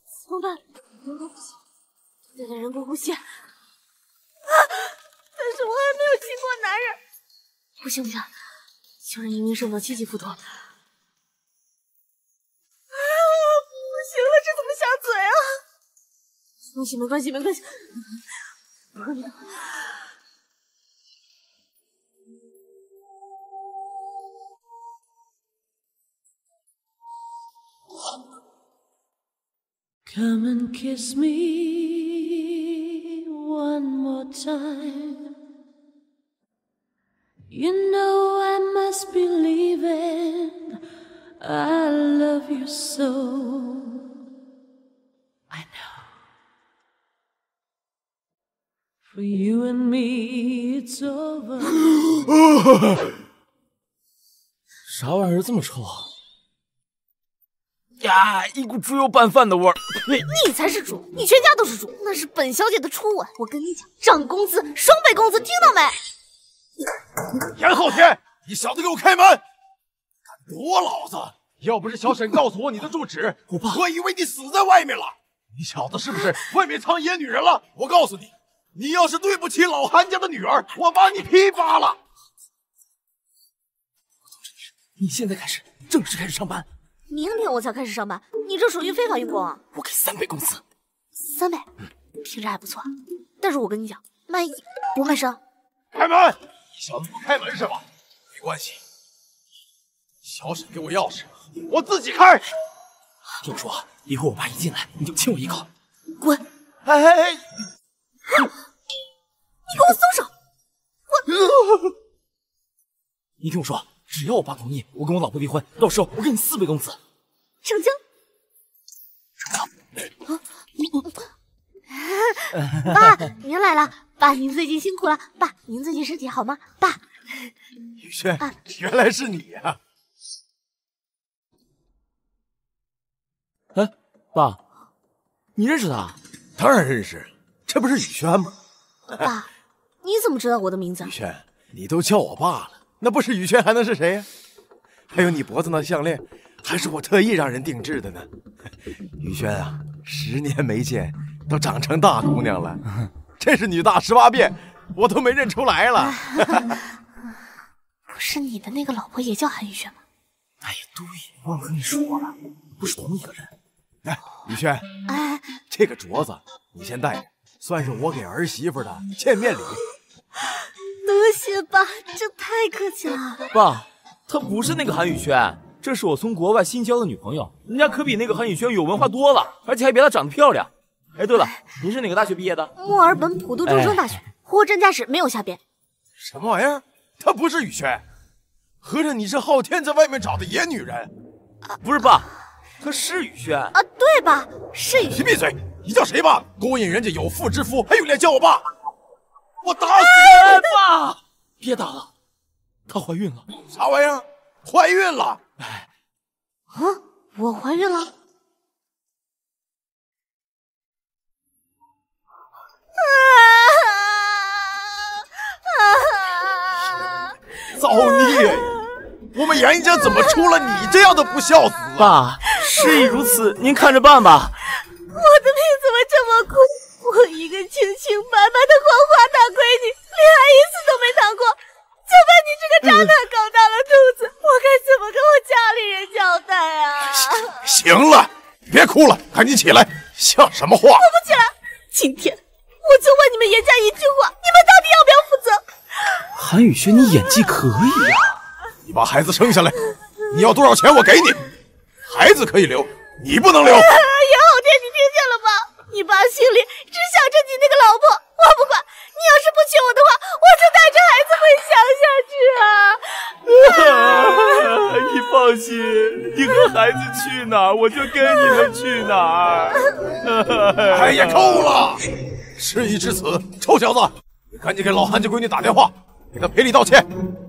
怎么办？人工呼吸，对对，人工呼吸。啊！但是我还没有亲过男人。不行不行，求人一命胜造七级浮屠。Come and kiss me one more time. You know I must be leaving. I love you so. For you and me, it's over. 啥玩意儿这么臭啊？呀，一股猪油拌饭的味儿！呸！你才是猪，你全家都是猪，那是本小姐的初吻。我跟你讲，涨工资，双倍工资，听到没？严浩天，你小子给我开门！敢堵我老子！要不是小沈告诉我你的住址，我爸，我以为你死在外面了。你小子是不是外面藏野女人了？我告诉你，你要是对不起老韩家的女儿，我把你皮扒了！你现在开始正式开始上班，明天我才开始上班，你这属于非法用工啊！我给三倍工资，三倍，听着还不错。但是我跟你讲，卖艺不卖身。开门！你小子不开门是吧？没关系，小沈给我钥匙，我自己开。听我说，一会儿我爸一进来，你就亲我一口。滚！哎哎哎！你给我松手！我，你听我说，只要我爸同意，我跟我老婆离婚，到时候我给你四倍工资。成交。成交。爸，您来了。爸，您最近辛苦了。爸，您最近身体好吗？爸，宇轩，原来是你呀、哎，爸，你认识他？当然认识，这不是宇轩吗？爸，你怎么知道我的名字雨？轩，你都叫我爸了，那不是雨轩还能是谁呀、还有你脖子那项链，还是我特意让人定制的呢。雨轩啊，十年没见，都长成大姑娘了，真是女大十八变，我都没认出来了。不是你的那个老婆也叫韩雨轩吗？哎呀，对，忘了跟你说了，不是同一个人。哎，雨轩，哎，这个镯子你先戴着，算是我给儿媳妇的见面礼。多谢爸，这太客气了。爸，她不是那个韩宇轩，这是我从国外新交的女朋友，人家可比那个韩宇轩有文化多了，而且还比她长得漂亮。哎，对了，您是哪个大学毕业的？墨尔本普渡中生大学，货真价实，没有瞎编。什么玩意儿？她不是宇轩，合着你是昊天在外面找的野女人？不是爸，她是宇轩啊，对吧？是宇你闭嘴！你叫谁爸？勾引人家有妇之夫，还有脸叫我爸？我打死你！爸，别打了，她怀孕了。啥玩意儿？怀孕了？啊，我怀孕了。造孽呀！我们严家怎么出了你这样的不孝子？啊？爸，事已如此，您看着办吧。我的命怎么这么苦？我一个清清白白的黄花大闺女，恋爱一次都没谈过，就被你这个渣男搞大了肚子，我该怎么跟我家里人交代啊？行了，别哭了，赶紧起来，像什么话？我不起来，今天我就问你们严家一句话，你们到底要不要负责？韩宇轩，你演技可以啊！你把孩子生下来，你要多少钱我给你。孩子可以留，你不能留。天，你听见了吧？你爸心里只想着你那个老婆，我不管。你要是不娶我的话，我就带着孩子回乡下去啊！你放心，你和孩子去哪儿，我就跟你们去哪儿。哎呀，够了！事已至此，臭小子，你赶紧给老韩家闺女打电话，给她赔礼道歉，